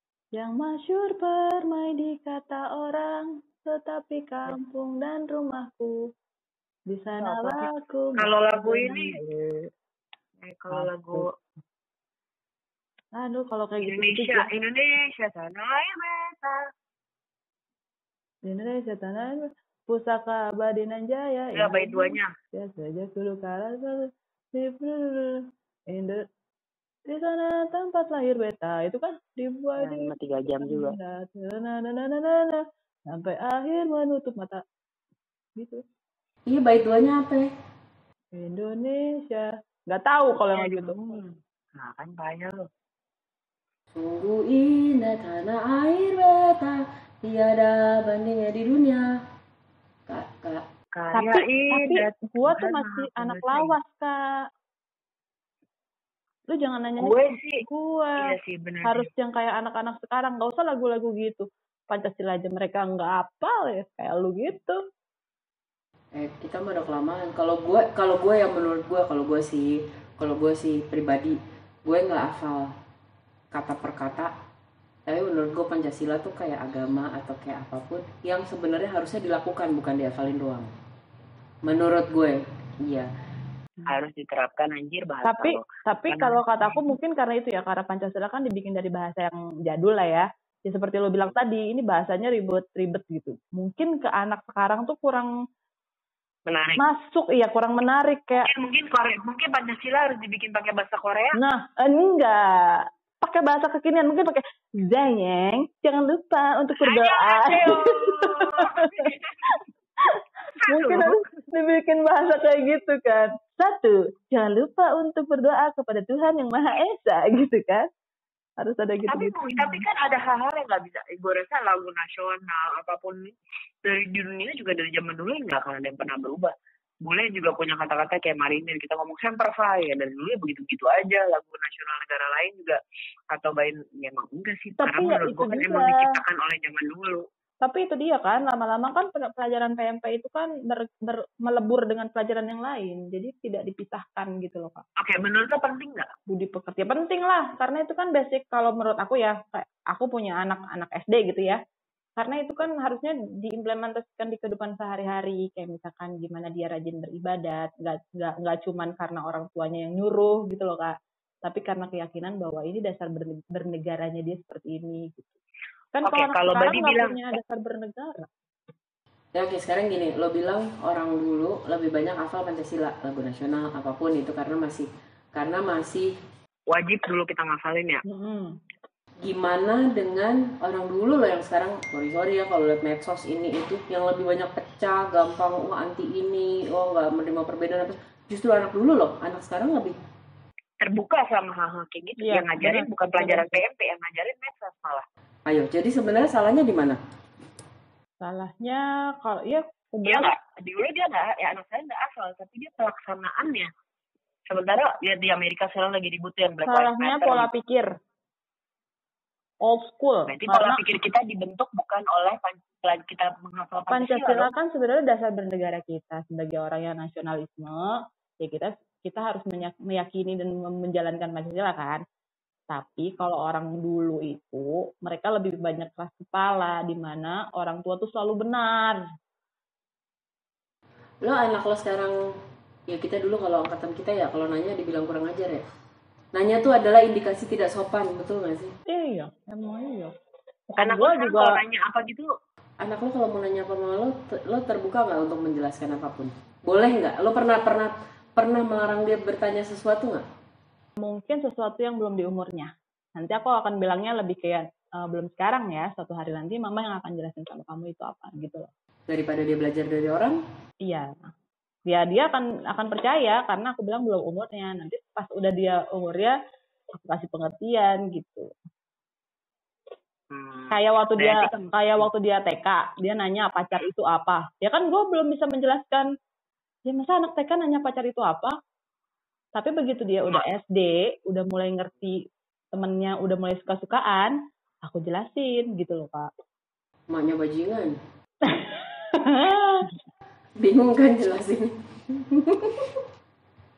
Yang masyur permai di kata orang tetapi kampung dan rumahku di sana aku Kalau lagu ini, eh, kalau lagu aduh kalau kayak gitu Indonesia, Indonesia tanah air beta. di Indonesia tanah pusaka abadi nan jaya Ya bait duanya. ya saja dulu kalah di Indo di sana tempat lahir beta itu kan dibuat di tiga jam Na, na, na, na, na, na, na. sampai akhir menutup mata gitu iya baik duanya apa ya? Indonesia nggak tahu kalau yang gitu Nah kan banyak loh. Sungguh indah tanah air beta tiada bandingnya di dunia. Kak kak. Tapi Karya tapi indah. gua tuh masih anak lawas kak. Lu jangan nanya Gue sih, gua. iya sih harus yang kayak anak-anak sekarang nggak usah lagu-lagu gitu. Pancasila aja mereka nggak apal ya kayak lu gitu. Eh kita mah udah kelamaan. Kalau gue kalau gue yang menurut gue kalau gue sih kalau gue sih pribadi gue nggak hafal kata per kata tapi menurut gue pancasila tuh kayak agama atau kayak apa pun yang sebenarnya harusnya dilakukan bukan dihafalin doang. Menurut gue iya. Harus diterapkan anjir bahasa tapi lo. tapi Karena- kalau kataku mungkin karena itu ya karena Pancasila kan dibikin dari bahasa yang jadul lah ya. Ya seperti lo bilang tadi ini bahasanya ribet-ribet gitu. Mungkin ke anak sekarang tuh kurang Menarik. masuk iya kurang menarik kayak Eh, mungkin Korea, mungkin Pancasila harus dibikin pakai bahasa Korea. nah enggak pakai bahasa kekinian mungkin pakai Zayeng jangan lupa untuk berdoa. Mungkin harus dibikin bahasa kayak gitu kan. Satu jangan lupa untuk berdoa kepada Tuhan yang Maha Esa gitu kan. Harus ada gitu tapi gitu tapi kan ada hal-hal yang nggak bisa gue rasa lagu nasional apa pun dari di dunia juga dari zaman dulu nggak akan ada yang pernah berubah boleh juga punya kata-kata kayak marinir kita ngomong semper fi ya. Dari dulu ya begitu-begitu aja lagu nasional negara lain juga atau bain ya emang enggak sih. Tapi karena ya menurut itu gue kan emang diciptakan oleh zaman dulu. Tapi itu dia kan lama-lama kan pel- pelajaran PMP itu kan ber- ber- melebur dengan pelajaran yang lain. Jadi tidak dipisahkan gitu loh kak. Oke menurut lo penting nggak? Budi pekerti Ya, penting lah. Karena itu kan basic kalau menurut aku ya kayak aku punya anak-anak SD gitu ya karena itu kan harusnya diimplementasikan di kehidupan sehari-hari. Kayak misalkan gimana dia rajin beribadat nggak nggak nggak cuman karena orang tuanya yang nyuruh gitu loh kak. Tapi karena keyakinan bahwa ini dasar berne- bernegaranya dia seperti ini gitu. Kan Oke, kalau kalau sekarang bilang- punya dasar bernegara. Ya oke sekarang gini lo bilang orang dulu lebih banyak hafal pancasila lagu nasional apa pun itu karena masih karena masih wajib dulu kita ngafalin ya. Mm-mm. Gimana dengan orang dulu loh yang sekarang sorry sorry ya kalau lihat medsos ini itu yang lebih banyak pecah gampang wah anti ini oh nggak menerima perbedaan. Apa justru anak dulu loh anak sekarang lebih terbuka sama hal-hal kayak gitu Iya, yang ngajarin benar. bukan pelajaran PMP yang ngajarin medsos malah. Ayo jadi sebenarnya salahnya di mana? Salahnya kalau ya dia nggak dulu dia nggak ya anak saya nggak asal tapi dia pelaksanaannya. Sementara ya di Amerika sekarang lagi ribut yang Black Lives salahnya Matter. pola pikir old school. Berarti karena pola pikir kita dibentuk bukan oleh pan- pelaj- kita menghafal Pancasila Pancasila kan sebenarnya dasar bernegara kita. Sebagai orang yang nasionalisme ya kita kita harus meyakini dan menjalankan Pancasila kan. Tapi kalau orang dulu itu mereka lebih banyak keras kepala di mana orang tua tuh selalu benar. Lo anak lo sekarang ya kita dulu kalau angkatan kita ya kalau nanya dibilang kurang ajar ya nanya tuh adalah indikasi tidak sopan betul nggak sih? Iya emang iya. Anak gue gue juga kalau nanya apa gitu anak lo kalau mau nanya apa sama lo lo terbuka nggak untuk menjelaskan apa pun? Boleh nggak? Lo pernah pernah pernah melarang dia bertanya sesuatu nggak? Mungkin sesuatu yang belum di umurnya. Nanti aku akan bilangnya lebih kayak "Eh, belum sekarang ya, suatu hari nanti mama yang akan jelasin sama kamu itu apa gitu loh. Daripada dia belajar dari orang, Iya. Dia dia akan akan percaya karena aku bilang belum umurnya. Nanti pas udah dia umurnya aku kasih pengertian gitu. Hmm. Kayak waktu dia Berarti kan- kayak waktu dia TK, dia nanya pacar itu apa. Ya kan gue belum bisa menjelaskan. Ya masa anak TK nanya pacar itu apa? Tapi begitu dia udah SD, udah mulai ngerti temennya, udah mulai suka-sukaan, aku jelasin gitu loh kak. maknya bajingan. Bingung kan jelasin.